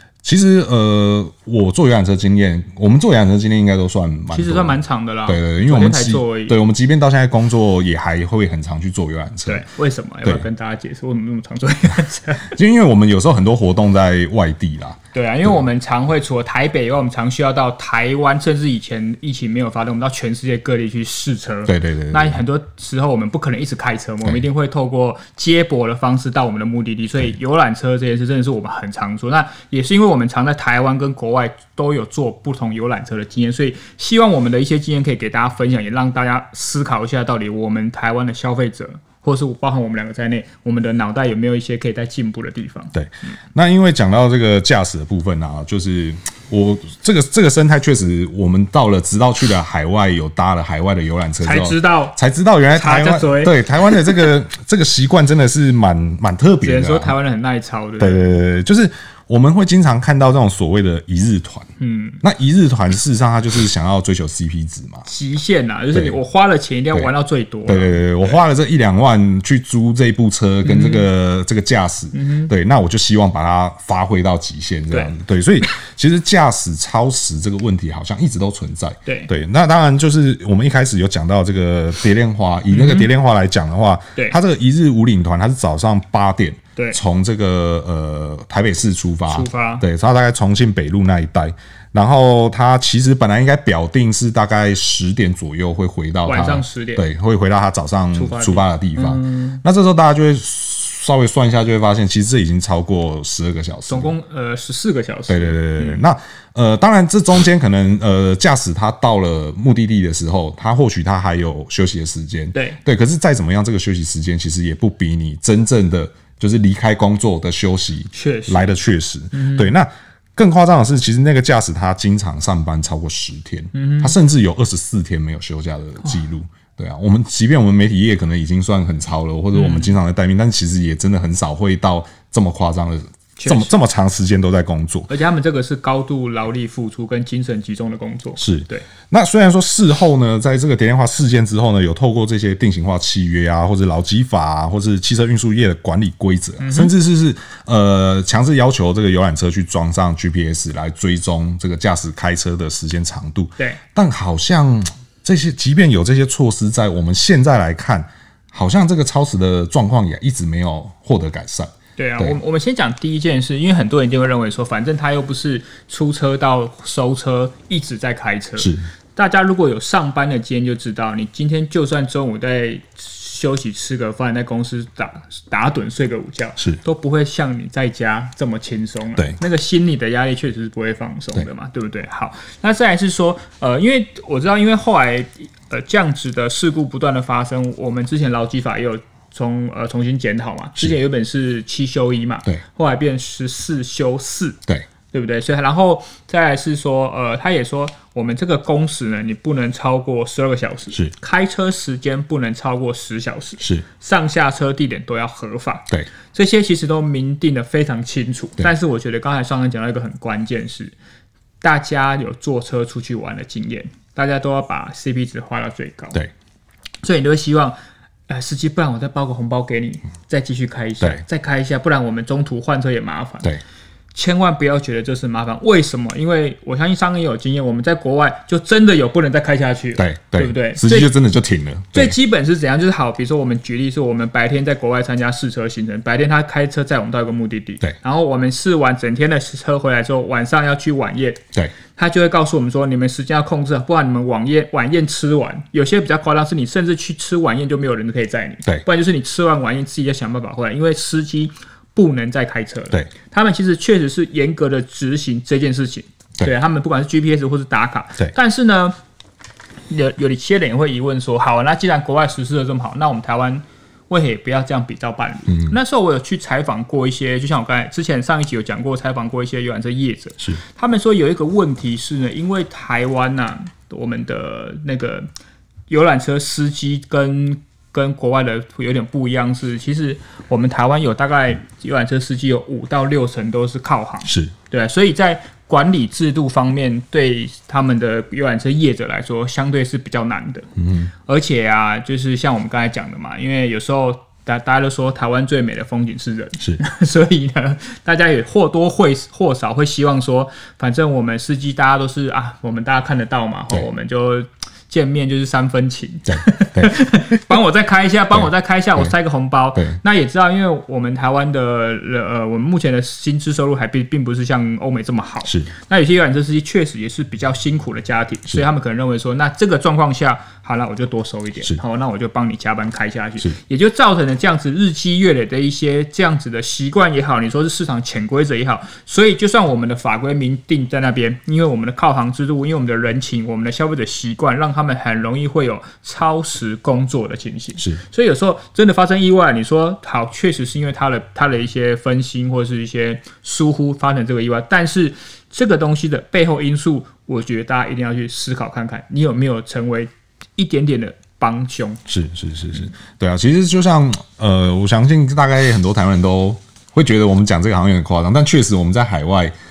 其实，呃，我做游览车经验，我们做游览车经验应该都算蛮多的，其实算蛮长的啦。对对对，因为我们昨天才即做而已。对我们即便到现在工作，也还会很常去坐游览车对，，为什么？要不要对跟大家解释为什么 那么常做这样子？就因为我们有时候很多活动在外地啦，对啊，因为我们常会除了台北以外，我们常需要到台湾，甚至以前疫情没有发生，我们到全世界各地去试车。对对对对那很多时候我们不可能一直开车嘛，我们一定会透过接驳的方式到我们的目的地。所以游览车这件事真的是我们很常做。那也是因为我们常在台湾跟国外都有做不同游览车的经验，所以希望我们的一些经验可以给大家分享，也让大家思考一下，到底我们台湾的消费者，或是包含我们两个在内，我们的脑袋有没有一些可以再进步的地方？对，那因为讲到这个驾驶的部分啊，就是我这个这个生态确实，我们到了直到去了海外，有搭了海外的游览车之才后知道才知道原来台湾插着嘴对台湾的这个这个习惯真的是蛮蛮特只别能的说啊、台湾人很耐操，对不对对对对，就是我们会经常看到这种所谓的一日团，嗯，那一日团事实上它就是想要追求 CP 值嘛，极限呐、就是你对我花了钱一定要玩到最多。对对对对，我花了这一两万去租这部车跟这嗯个、这个驾驶，对，那我就希望把它发挥到极限这样子。对，所以其实驾驶超时这个问题好像一直都存在。对对，那当然就是我们一开始有讲到这个蝶恋花，以那个蝶恋花来讲的话，嗯对它这个一日五领团，它是早上八点。对从这个呃台北市出发，出发对，它大概重庆北路那一带，然后它其实本来应该表定是大概十点左右会回到它晚上10点哦对，会回到他早上出发地嗯出发的地方。那这时候大家就会稍微算一下，就会发现其实这已经超过十二个小时总。共嗯呃十四个小时。对对对对对，那呃，当然这中间可能呃，驾驶他到了目的地的时候，他或许他还有休息的时间。对对，可是再怎么样，这个休息时间其实也不比你真正的就是离开工作的休息确实嗯来的确实。对，那更夸张的是，其实那个驾驶他经常上班超过十天，嗯他甚至有二十四天没有休假的记录。对啊，我们即便我们媒体业可能已经算很超了，或者我们经常在待命，但其实也真的很少会到这么夸张的。这么这么长时间都在工作，而且他们这个是高度劳力付出跟精神集中的工作。是对，那虽然说事后呢，在这个电电化事件之后呢，有透过这些定型化契约啊，或者劳基法啊，或是汽车运输业的管理规嗯则啊、甚至是是呃强制要求这个游览车去装上 GPS 来追踪这个驾驶开车的时间长度。对，但好像这些，即便有这些措施在，我们现在来看，好像这个超时的状况也一直没有获得改善。对啊，对我们我们先讲第一件事，因为很多人就会认为说，反正他又不是出车到收车一直在开车。是大家如果有上班的经验就知道，你今天就算中午在休息吃个饭，在公司打打盹睡个午觉，是都不会像你在家这么轻松了。啊对那个心理的压力确实是不会放松的嘛，对不对？好，那再来是说，呃，因为我知道，因为后来呃这样子的事故不断的发生，我们之前劳基法也有。从呃重新检讨嘛，之前原本是七休一嘛，对，后来变十四休四，对，对不对？所以然后再来是说，呃，他也说我们这个工时呢，你不能超过十二个小时，是开车时间不能超过十小时，是，上下车地点都要合法，对，这些其实都明定的非常清楚。对但是我觉得刚才上恩讲到一个很关键是，大家有坐车出去玩的经验，大家都要把 CP 值花到最高，对，所以你都会希望。呃，司机，不然我再包个红包给你，再继续开一下嗯对，再开一下，不然我们中途换车也麻烦。对，千万不要觉得这是麻烦。为什么？因为我相信商人有经验，我们在国外就真的有不能再开下去了，对，对不对？司机就真的就停了，最对，基本是怎样？就是好，比如说我们举例说，我们白天在国外参加试车行程，白天他开车载我们到一个目的地，对然后我们试完整天的试车回来之后，晚上要去晚宴，对，他就会告诉我们说，你们时间要控制好，不然你们晚宴晚宴吃完，有些比较夸张，是你甚至去吃晚宴就没有人可以载你，对不然就是你吃完晚宴自己要想办法回来，因为司机不能再开车了，对，他们其实确实是严格的执行这件事情，对他们不管是 GPS 或是打卡，对但是呢，有有一些人也会疑问说，好，那既然国外实施的这么好，那我们台湾为何也不要这样比照办理？嗯那时候我有去采访过一些，就像我刚才之前上一集有讲过，采访过一些游览车业者，是他们说有一个问题是呢，因为台湾呐、我们的那个游览车司机跟跟国外的有点不一样是，其实我们台湾有大概游览车司机有五到六成都是靠行，是，对，啊所以在管理制度方面，对他们的游览车业者来说，相对是比较难的。嗯，而且啊，就是像我们刚才讲的嘛，因为有时候大大家都说台湾最美的风景是人， 是所以呢，大家也或多会或少会希望说，反正我们司机大家都是啊，我们大家看得到嘛，吼对我们就。见面就是三分情， 对，对，帮我再开一下，帮我再开一下，我塞个红包对。那也知道，因为我们台湾的呃，我们目前的薪资收入还并并不是像欧美这么好，是，那有些游览车司机确实也是比较辛苦的家庭，所以他们可能认为说，那这个状况下，好了，我就多收一点是，好，那我就帮你加班开下去是，也就造成了这样子日积月累的一些这样子的习惯也好，你说是市场潜规则也好，所以就算我们的法规明定在那边，因为我们的靠行制度，因为我们的人情，我们的消费者习惯，让他们很容易会有超时工作的情形。是，所以有时候真的发生意外，你说好，确实是因为他的他的一些分心或者是一些疏忽发生这个意外，但是这个东西的背后因素，我觉得大家一定要去思考看看，你有没有成为一点点的帮凶。是是是是，对啊，其实就像呃，我相信大概很多台湾人都会觉得我们讲这个好像有点夸张，但确实我们在海外，